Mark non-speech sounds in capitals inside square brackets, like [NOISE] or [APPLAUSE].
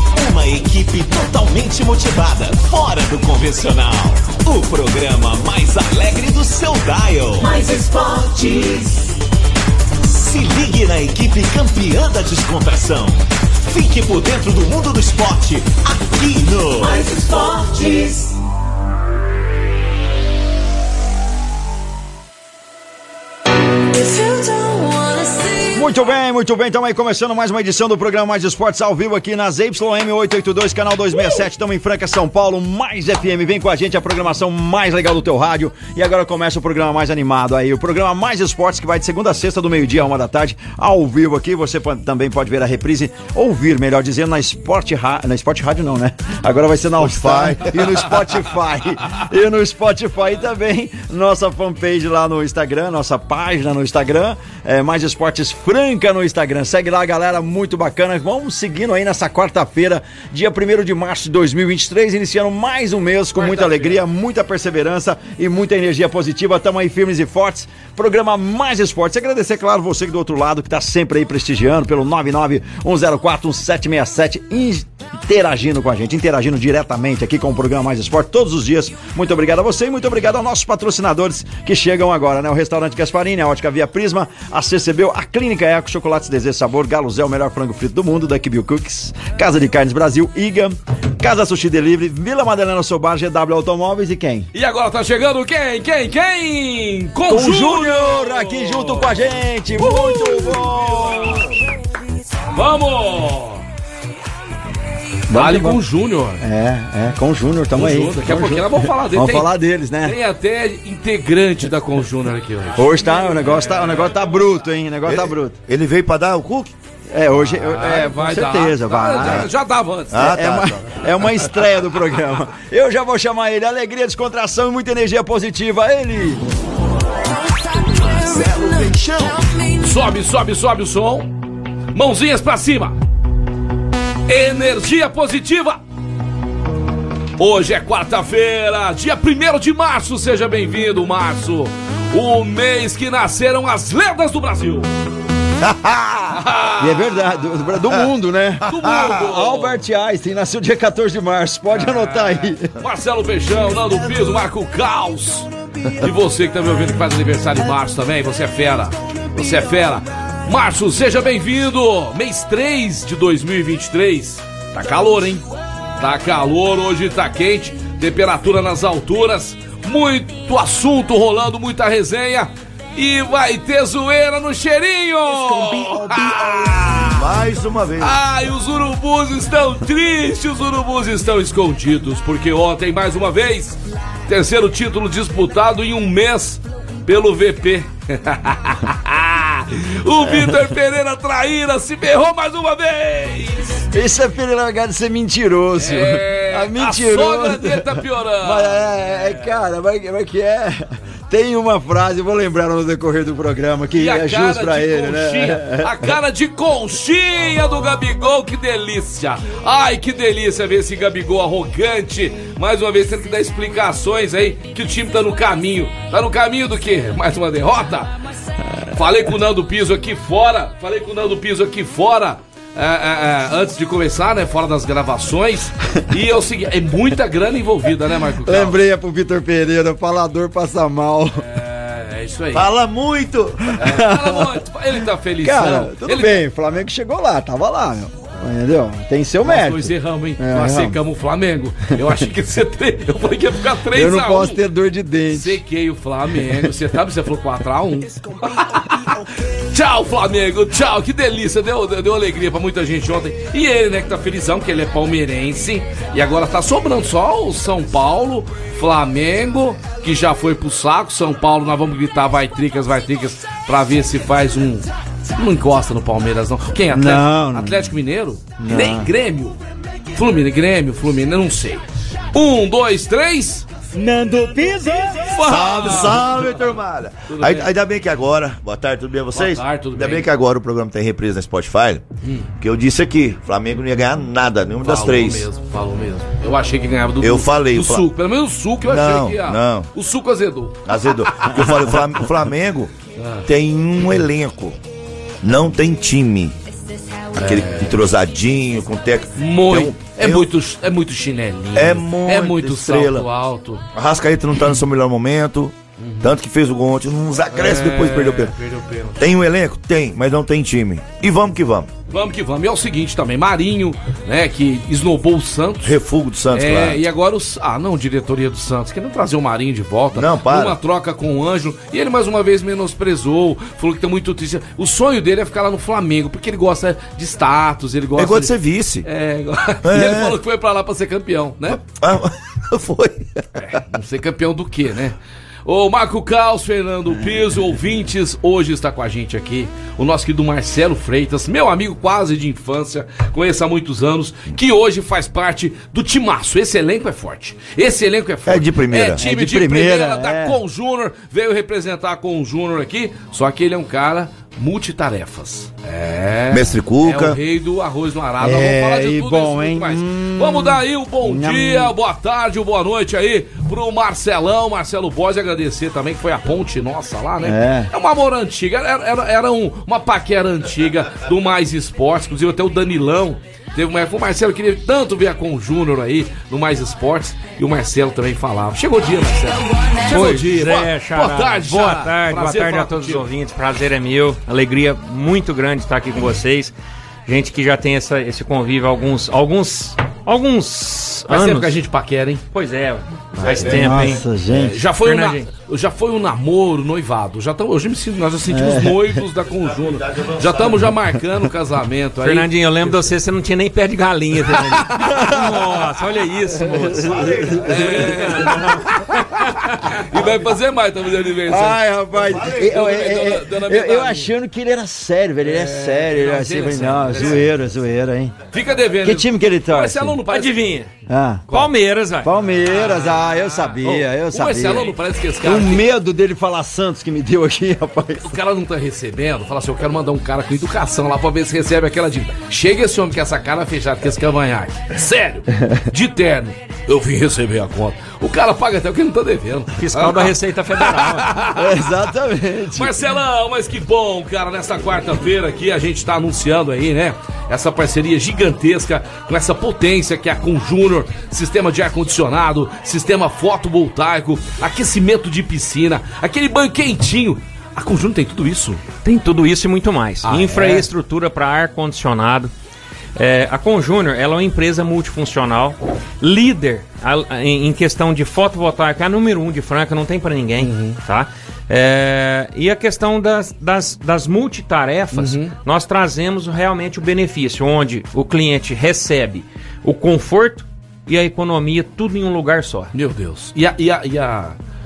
Uma equipe totalmente motivada, fora do convencional. O programa mais alegre do seu dial. Mais esportes. Se ligue na equipe campeã da descontração. Fique por dentro do mundo do esporte, aqui no Mais esportes. If you don't wanna see Muito bem, muito bem. Estamos aí começando mais uma edição do programa Mais Esportes ao vivo aqui nas YM882, canal 267. Estamos em Franca, São Paulo, mais FM. Vem com a gente a programação mais legal do teu rádio. E agora começa o programa mais animado aí, o programa Mais Esportes, que vai de segunda a sexta, do meio-dia à uma da tarde, ao vivo aqui. Você pode- também pode ver a reprise, ouvir, melhor dizendo, na Sport Rádio. Na Sport Rádio não, né? Agora vai ser na All-Star e no Spotify. e no Spotify também, nossa fanpage lá no Instagram, nossa página no Instagram, é, Mais Esportes Franca no Instagram. Segue lá, galera, muito bacana. Vamos seguindo aí nessa quarta-feira, dia 1 de março de 2023, iniciando mais um mês com muita alegria, muita perseverança e muita energia positiva. Tamo aí firmes e fortes. Programa Mais Esportes. Agradecer, claro, você que do outro lado, que tá sempre aí prestigiando pelo 991041767, interagindo com a gente, interagindo diretamente aqui com o programa Mais Esporte todos os dias. Muito obrigado a você e muito obrigado aos nossos patrocinadores que chegam agora, né? O restaurante Gasparini, a Ótica Via Prisma, a CCBU, a Clínica Eco, Chocolates Desejo Sabor, Galo Zé, o melhor frango frito do mundo, da Kibiu Cooks, Casa de Carnes Brasil, IGA, Casa Sushi Delivery, Vila Madalena Sobar, GW Automóveis e quem? E agora tá chegando quem? Quem? Quem? Com, O Júnior aqui junto com a gente. Muito bom! Vamos! Vale com o Júnior. É, é, com o Júnior, tamo aí. Júnior, daqui a Com o Júnior. pouquinho nós vamos falar dele. Vamos Tem- falar deles, né? Tem até integrante da Com o Júnior aqui hoje. Hoje tá, o negócio tá, o negócio tá bruto, hein? O negócio tá Ele- bruto. Ele veio pra dar o cu? É, hoje, é, com certeza, Ah, dar. vai. Já, já dava antes. Ah, é, tá, uma, tá. é uma estreia do programa. Eu já vou chamar ele. Alegria, descontração e muita energia positiva. Ele. Sobe, sobe, sobe o som. Mãozinhas pra cima. Energia positiva. Hoje é quarta-feira, dia 1 de março. Seja bem-vindo, março. O mês que nasceram as lendas do Brasil. Ah. E é verdade, do, do mundo, né? Do mundo. Albert Einstein nasceu dia 14 de março. Pode Ah. anotar aí. Marcelo Peixão, Nando Piso, Marco Caos. E você que tá me ouvindo que faz aniversário em março também, você é fera. Você é fera. Março, seja bem-vindo. Mês 3 de 2023. Tá calor, hein? Tá calor, hoje tá quente, temperatura nas alturas, muito assunto rolando, muita resenha. E vai ter zoeira no cheirinho! [LAUGHS] Mais uma vez. Ah, Ai, os urubus estão tristes, os urubus estão escondidos, porque ontem, mais uma vez, terceiro título disputado em um mês pelo VP. [LAUGHS] o Vitor Pereira traíra se ferrou mais uma vez! Esse é pelo lugar de ser [LAUGHS] mentiroso. É, a a Ah, mentiroso. sogra dele tá Mas piorando. é, é, cara, mas, mas que é. Tem uma frase, vou lembrar no decorrer do programa, que E a é cara justo pra de ele, conchinha, né? a cara de conchinha do Gabigol, que delícia! Ai, que delícia ver esse Gabigol arrogante, mais uma vez tendo que dar explicações aí que o time tá no caminho. Tá no caminho do quê? Mais uma derrota? Falei com o Nando Piso aqui fora, falei com o Nando Piso aqui fora. é, é, é, antes de começar, né? Fora das gravações. E é o seguinte, é muita grana envolvida, né, Marco? Carlos? [LAUGHS] Lembrei é pro Vitor Pereira, falador passa mal. É, é isso aí. Fala muito! Fala muito. Ele tá feliz. Cara, tudo ele bem, o Flamengo chegou lá, tava lá, meu. Entendeu? Tem seu Nós dois mérito. erramos, hein? É, erramos. Nós secamos o Flamengo. Eu achei que você três. um. Eu falei que ia ficar 3x1. Eu não posso ter dor de dente. Sequei o Flamengo. Você sabe, você falou 4x1. [LAUGHS] tchau, Flamengo. Tchau. Que delícia. Deu, deu, deu alegria pra muita gente ontem. E ele, né, que tá felizão, que ele é palmeirense. E agora tá sobrando só o São Paulo, Flamengo, que já foi pro saco. São Paulo, nós vamos gritar vai tricas, vai tricas, pra ver se faz um... Não encosta no Palmeiras, não. Quem? Atlético, Não, não. Atlético Mineiro? Nem Grêmio. Fluminense, Grêmio, Fluminense, eu não sei. Um, dois, três. Nando Piso. Salve, salve, turmada! Ah. Tudo Ai- bem? Ainda bem que agora. Boa tarde, tudo bem a vocês? Boa tarde, tudo Ainda bem. Hum. bem. que agora o programa tem reprise na Spotify. Que eu disse aqui: Flamengo não ia ganhar nada, nenhuma das Falou três. mesmo, falou mesmo. Eu achei que ganhava do Eu falei, do o Fla- suco. Pelo menos o suco eu achei Não, que ia. não. O suco azedou. Azedou. Porque eu falei: o Flam- o Flamengo Ah. tem um elenco, não tem time. Aquele É. entrosadinho, com técnico. Muito. Tem um- É tem um- muito, é muito chinelinho. É muito É muito estrela. salto alto. Arrascaeta não tá no seu melhor momento. Uhum. Tanto que fez o gol ontem, uns acréscimos depois É. perdeu o pênalti. Perdeu o pênalti. Tem um elenco? Tem, mas não tem time. E vamos que vamos. Vamos que vamos. E é o seguinte também, Marinho, né, que esnobou o Santos. Refúgio do Santos, É, claro. e agora os. Ah, não, diretoria do Santos. Querendo trazer o Marinho de volta. Não, para. Uma troca com o Anjo. E ele mais uma vez menosprezou. Falou que tá muito triste. O sonho dele é ficar lá no Flamengo, porque ele gosta de status, ele gosta. É igual de de... ser vice. É, igual- É. E ele falou que foi pra lá pra ser campeão, né? Ah, [LAUGHS] foi. Não sei campeão do quê, né? Ô, Marco Caos, Fernando Piso, ouvintes, hoje está com a gente aqui o nosso querido Marcelo Freitas, meu amigo quase de infância, conheço há muitos anos, que hoje faz parte do timaço. Esse elenco é forte. Esse elenco é forte. É de primeira. É time É de, de primeira, primeira, da é. Com Júnior, veio representar a Com Júnior aqui, só que ele é um cara multitarefas. É. Mestre É o Cuca. rei do arroz no arado. Nós É, Vamos falar de e tudo bom, isso e muito hein? Hum. mais. Vamos dar aí o bom dia, boa tarde, boa noite aí pro Marcelão, Marcelo Borges, agradecer também que foi a ponte nossa lá, né? É, uma amor antiga, era, era, era um- uma paquera antiga do Mais Esportes, inclusive até o Danilão. Teve uma época, o Marcelo queria tanto ver a com o Júnior aí no Mais Esportes e o Marcelo também falava. Chegou o dia, Marcelo. Chegou o Pois dia. é, Boa, boa Xará. tarde, Boa Xará. tarde, boa Prazer tarde falar a todos os contigo. ouvintes. Prazer é meu. Alegria muito grande estar aqui com vocês. Gente que já tem essa, esse convívio há alguns. alguns. alguns Faz anos. tempo que a gente paquera, hein? Pois é, faz tempo, hein? gente. Já foi, um na- Fernandinho. já foi um namoro, noivado. Já tamo, hoje me sinto, nós já sentimos É. noivos da conjunta. Já estamos já marcando o casamento. Aí, Fernandinho, eu lembro de você, você não tinha nem pé de [LAUGHS] galinha, Fernandinho. Nossa, olha isso, [LAUGHS] moço. É. E vai fazer mais também de aniversário. Ai, rapaz. Eu, eu, eu, Dona- eu- eu Dona- achando que ele era sério, velho. Ele é, sério. Ele não, é assim, ele é é falei, não, sério. zoeira, zoeira, hein? Fica devendo. Que time é que ele O torce? Marcelão não parece. Adivinha? Ah, Palmeiras, vai. Palmeiras, ah, eu sabia, eu O Marcelão não sabia. Um parece que esse cara. O tem- medo dele falar Santos que me deu aqui, [LAUGHS] rapaz. O cara não tá recebendo, fala assim: eu quero mandar um cara com educação lá pra ver se recebe aquela dívida. Chega esse homem com essa cara fechada, com esse cavanhaque. Sério, de terno. Eu vim receber a conta. O cara paga até o que ele não tá devendo. Fiscal da [LAUGHS] Receita Federal. É, Exatamente. Marcelão, mas que bom, cara, nessa quarta-feira aqui a gente tá anunciando aí, né? Essa parceria gigantesca com essa potência que é a Com Júnior, sistema de ar-condicionado, sistema fotovoltaico, aquecimento de piscina, aquele banho quentinho. A Com Júnior tem tudo isso. Tem tudo isso e muito mais. Ah, Infraestrutura para ar-condicionado. É, a Conjúnior ela é uma empresa multifuncional, líder a- em, em questão de fotovoltaica, é a número um de Franca, não tem para ninguém, tá? É, e a questão das, das, das multitarefas, nós trazemos realmente o benefício, onde o cliente recebe o conforto e a economia tudo em um lugar só. Meu Deus. E a, e a, e a,